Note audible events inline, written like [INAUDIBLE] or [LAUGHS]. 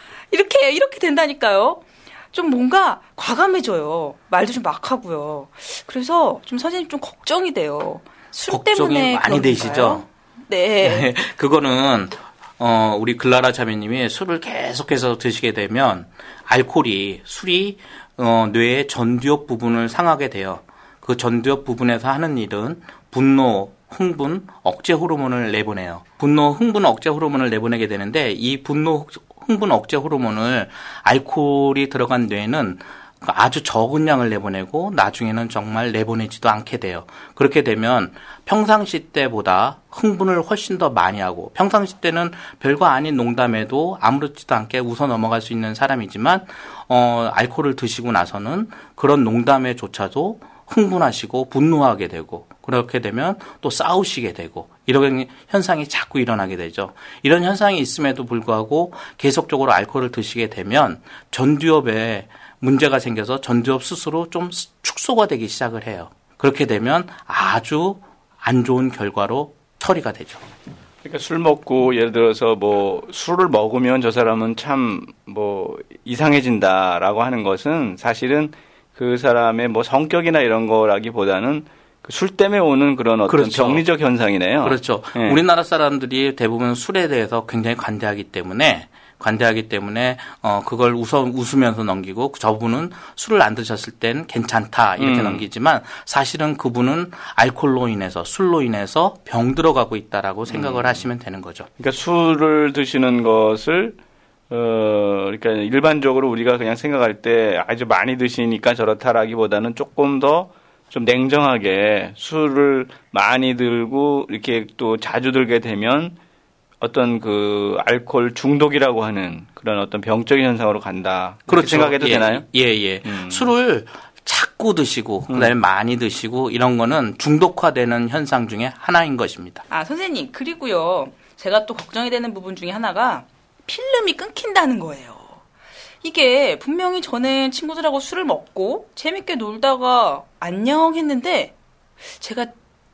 이렇게, 이렇게 된다니까요. 좀 뭔가 과감해져요. 말도 좀 막 하고요. 그래서 좀 선생님 좀 걱정이 돼요. 술 걱정이 때문에 많이 그런가요? 되시죠? 네. [LAUGHS] 그거는 어 우리 글라라 자매님이 술을 계속해서 드시게 되면 알코올이 술이 어 뇌의 전두엽 부분을 상하게 돼요. 그 전두엽 부분에서 하는 일은 분노, 흥분, 억제 호르몬을 내보내요. 분노, 흥분, 억제 호르몬을 내보내게 되는데 이 분노, 흥분, 억제 호르몬을 알코올이 들어간 뇌는 아주 적은 양을 내보내고 나중에는 정말 내보내지도 않게 돼요. 그렇게 되면 평상시 때보다 흥분을 훨씬 더 많이 하고 평상시 때는 별거 아닌 농담에도 아무렇지도 않게 웃어 넘어갈 수 있는 사람이지만 어 알코올을 드시고 나서는 그런 농담에조차도 흥분하시고 분노하게 되고 그렇게 되면 또 싸우시게 되고 이런 현상이 자꾸 일어나게 되죠. 이런 현상이 있음에도 불구하고 계속적으로 알코올을 드시게 되면 전두엽에 문제가 생겨서 전두엽 스스로 좀 축소가 되기 시작을 해요. 그렇게 되면 아주 안 좋은 결과로 처리가 되죠. 그러니까 술 먹고 예를 들어서 뭐 술을 먹으면 저 사람은 참 뭐 이상해진다라고 하는 것은 사실은 그 사람의 뭐 성격이나 이런 거라기보다는 술 때문에 오는 그런 어떤 그렇죠. 병리적 현상이네요. 그렇죠. 예. 우리나라 사람들이 대부분 술에 대해서 굉장히 관대하기 때문에 관대하기 때문에 어 그걸 웃어 웃으면서 넘기고 저분은 술을 안 드셨을 땐 괜찮다 이렇게 음. 넘기지만 사실은 그분은 알코올로 인해서 술로 인해서 병 들어가고 있다라고 생각을 하시면 되는 거죠. 그러니까 술을 드시는 것을 어 그러니까 일반적으로 우리가 그냥 생각할 때 아주 많이 드시니까 저렇다라기보다는 조금 더 좀 냉정하게 술을 많이 들고 이렇게 또 자주 들게 되면 어떤 그 알코올 중독이라고 하는 그런 어떤 병적인 현상으로 간다. 그렇게 생각해도 예, 되나요? 예, 예. 음. 술을 자꾸 드시고 그다음에 많이 드시고 이런 거는 중독화되는 현상 중에 하나인 것입니다. 아, 선생님, 그리고요. 제가 또 걱정이 되는 부분 중에 하나가 필름이 끊긴다는 거예요. 이게 분명히 저는 친구들하고 술을 먹고 재밌게 놀다가 안녕 했는데 제가